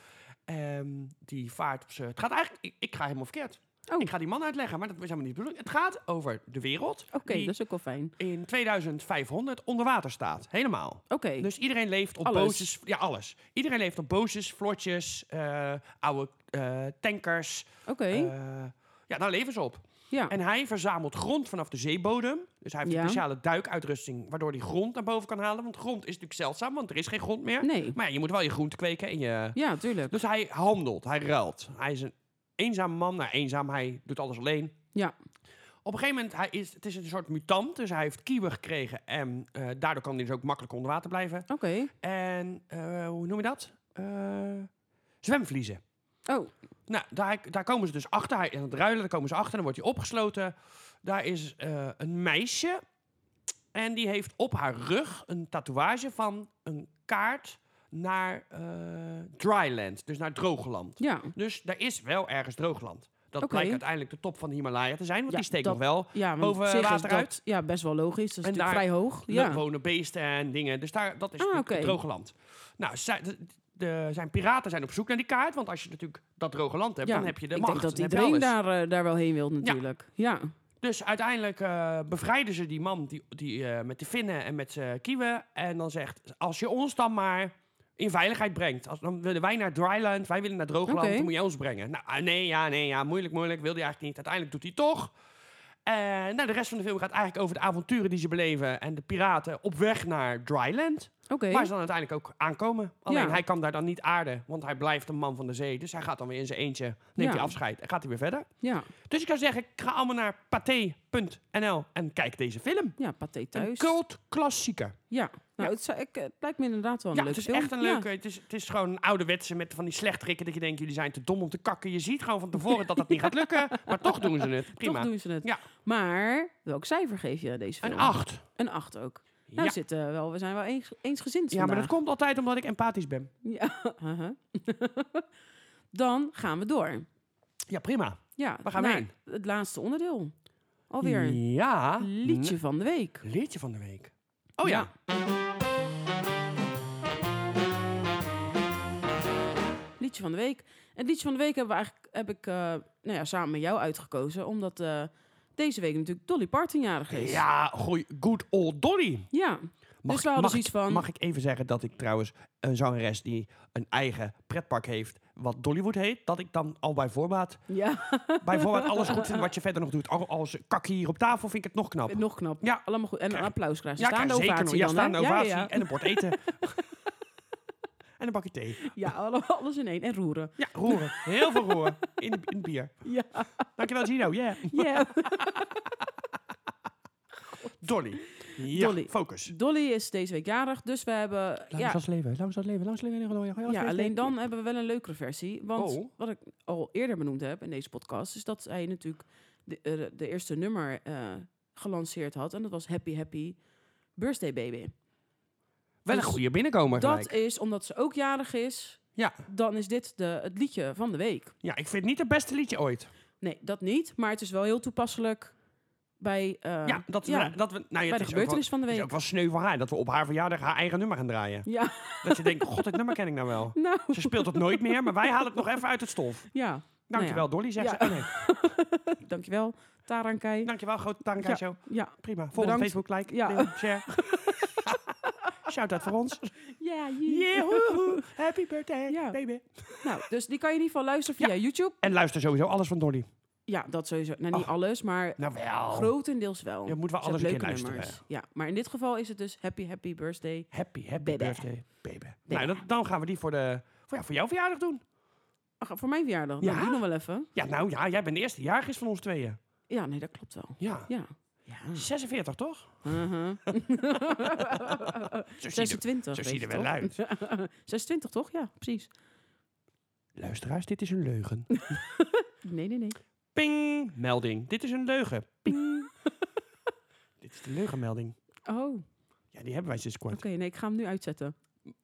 Ehm, die vaart op zijn... Het gaat eigenlijk... Ik, ik ga helemaal verkeerd. Oh. Ik ga die man uitleggen, maar dat is helemaal niet de bedoeling. Het gaat over de wereld. Oké, dus- die dat is ook wel fijn. in 2500 onder water staat. Helemaal. Oké. Dus iedereen leeft op Alles. bootjes. Ja, alles. Iedereen leeft op bootjes, vlotjes, eh, oude eh, tankers. Oké. eh, ja, daar leven ze op. ja. En hij verzamelt grond vanaf de zeebodem. Dus hij heeft Ja. een speciale duikuitrusting waardoor hij grond naar boven kan halen. Want grond is natuurlijk zeldzaam, want er is geen grond meer. Nee. Maar ja, je moet wel je groente kweken en je... Ja, tuurlijk. Dus hij handelt, hij ruilt. Hij is een eenzaam man. Nou, eenzaam, hij doet alles alleen. Ja. Op een gegeven moment, hij is, het is een soort mutant. Dus hij heeft kieuwen gekregen en eh, daardoor kan hij dus ook makkelijk onder water blijven. Oké. En eh, hoe noem je dat? Eh, zwemvliezen. Oh, Nou, daar, daar komen ze dus achter. Hij, in het ruilen, daar komen ze achter. Dan wordt hij opgesloten. Daar is eh, een meisje. En die heeft op haar rug een tatoeage van een kaart naar eh dryland. Dus naar droogland. ja. Dus daar is wel ergens droogland. Dat Oké. blijkt uiteindelijk de top van de Himalaya te zijn. Want Ja, die steekt dat- nog wel. Ja, want op Boven zich is water dat, uit. Ja, best wel logisch. Dat is En natuurlijk daar vrij hoog. Ja. Ja. wonen beesten en dingen. Dus daar, dat is Ah, natuurlijk oké. het droge land. Nou, zij- de, de- zijn piraten zijn op zoek naar die kaart. Want als je natuurlijk dat droge land hebt, ja. dan heb je de ik macht. denk dat dan heb je iedereen alles. daar, eh, daar wel heen wil natuurlijk. Ja. Dus uiteindelijk eh, bevrijden ze die man die, die, eh, met de vinnen en met zijn kieuwen. En dan zegt, als je ons dan maar in veiligheid brengt. Als, dan willen wij naar dryland, wij willen naar droogland, Oké. dan moet je ons brengen. Nou, ah, nee, ja, nee, ja, moeilijk, moeilijk, wil hij eigenlijk niet. Uiteindelijk doet hij toch. En nou, de rest van de film gaat eigenlijk over de avonturen die ze beleven. En de piraten op weg naar dryland. Oké. Waar ze dan uiteindelijk ook aankomen. Alleen Ja. hij kan daar dan niet aarden, want hij blijft een man van de zee. Dus hij gaat dan weer in zijn eentje, neemt Ja. hij afscheid en gaat hij weer verder. Ja. Dus ik zou zeggen, ik ga allemaal naar pathé.nl en kijk deze film. Ja, paté Een thuis. cult klassieker. Ja. Nou, Ja. Het, zou- ik, eh, het lijkt me inderdaad wel een Ja, het leuke is film. echt een Ja. leuke. Het, is, het is gewoon een ouderwetse met van die slechtrikken dat je denkt, jullie zijn te dom om te kakken. Je ziet gewoon van tevoren dat dat niet gaat lukken, maar toch doen ze het. Toch Prima. doen ze het. Ja. Maar welk cijfer geef je deze film? Een 8. Een acht ook. Nou, Ja. we zitten wel, we zijn wel eens, eensgezind ja, maar dat vandaag. komt altijd omdat ik empathisch ben. Ja. haha. Dan gaan we door. Ja, prima. Ja, Waar gaan we naar heen? Het laatste onderdeel. Nou, Alweer een Ja. Hm. liedje van de week. Liedje van de week. Oh ja. Liedje van de week. En het liedje van de week hebben we eigenlijk, heb ik eh, nou ja, samen met jou uitgekozen. Omdat eh, deze week natuurlijk Dolly Parton jarig is. Ja, gooi, good old Dolly. Ja. Mag, dus we hadden mag, zoiets van... mag ik even zeggen dat ik trouwens een zangeres die een eigen pretpark heeft, wat Dollywood heet, dat ik dan al bij voorbaat, Ja, bij voorbaat alles goed vind wat je verder nog doet. Al, als kakkie hier op tafel vind ik het nog knap. nog knap. Ja. Allemaal goed. En een Krijg- applaus krijgen. ja, Ze staan kijk, zeker nog. ovatie Ja, dan, hè? staande ovatie Ja, ja, en een bord eten. en een bakje thee. ja. ja, alle- alles in één. En roeren. Ja, roeren. Heel veel roeren. In, de- in het bier. Ja. Dankjewel, Gino. Yeah. Ja. Dolly. Ja, Dolly. focus. Dolly is deze week jarig, dus we hebben... Langs ja, als leven, langs als leven, langs leven. in de rode. Langs Ja, leven. alleen dan hebben we wel een leukere versie. Want Oh. wat ik al eerder benoemd heb in deze podcast, is dat hij natuurlijk de, eh, de eerste nummer eh, gelanceerd had. En dat was Happy Happy Birthday Baby. Wel een Dus goede binnenkomer gelijk. Dat is omdat ze ook jarig is, Ja. dan is dit de, het liedje van de week. ja, ik vind het niet het beste liedje ooit. Nee, dat niet. Maar het is wel heel toepasselijk bij, eh, ja, dat, ja, We, dat we... Nou, ja, het bij is de ook wel- gebeurtenis van de Het is week. ook wel sneu van haar dat we op haar verjaardag haar eigen nummer gaan draaien. Ja, Dat je denkt, god, dit nummer ken ik nou wel. nou. Ze speelt het nooit meer, maar wij halen het nog even uit het stof. Ja, Dankjewel, Dolly, zegt ze. Ja. Oh, nee. dankjewel. Tara en Kai. Dankjewel, grote dank Ja. aan jou. Ja. Prima. Volgende Bedankt. Facebook, like, Ja. deel, share. Shout-out voor ons. Ja, Yeah, woehoe. happy birthday, Ja. baby. Nou, dus die kan je in ieder geval luisteren via YouTube. En luister sowieso alles van Dolly. Ja, dat sowieso. Nou, niet Oh. alles, maar Nou wel. grotendeels wel. Je moet wel Ze alles een hebben keer leuke luisteren. nummers. Ja, maar in dit geval is het dus Happy Happy Birthday. Happy, happy Baby. birthday, baby. Nou, dat- dan gaan we die voor, de, voor, ja, voor jouw verjaardag doen. Ach, voor mijn verjaardag. Ja? Nou, doe nog wel even. Ja, nou ja, jij bent de eerste jaargist van ons tweeën. Ja, nee, dat klopt wel. Ja. Ja. Ja. 46, toch? Uh-huh. Zo zie je er- 26. zo weet zie je je er wel toch? uit. 26, toch? Ja, precies. Luisteraars, dit is een leugen. Nee, nee, nee. Ping! Melding. Dit is een leugen. Ping! dit is de leugenmelding. Oh, oké. Ja, die hebben wij sinds kort. nee, ik ga hem nu uitzetten.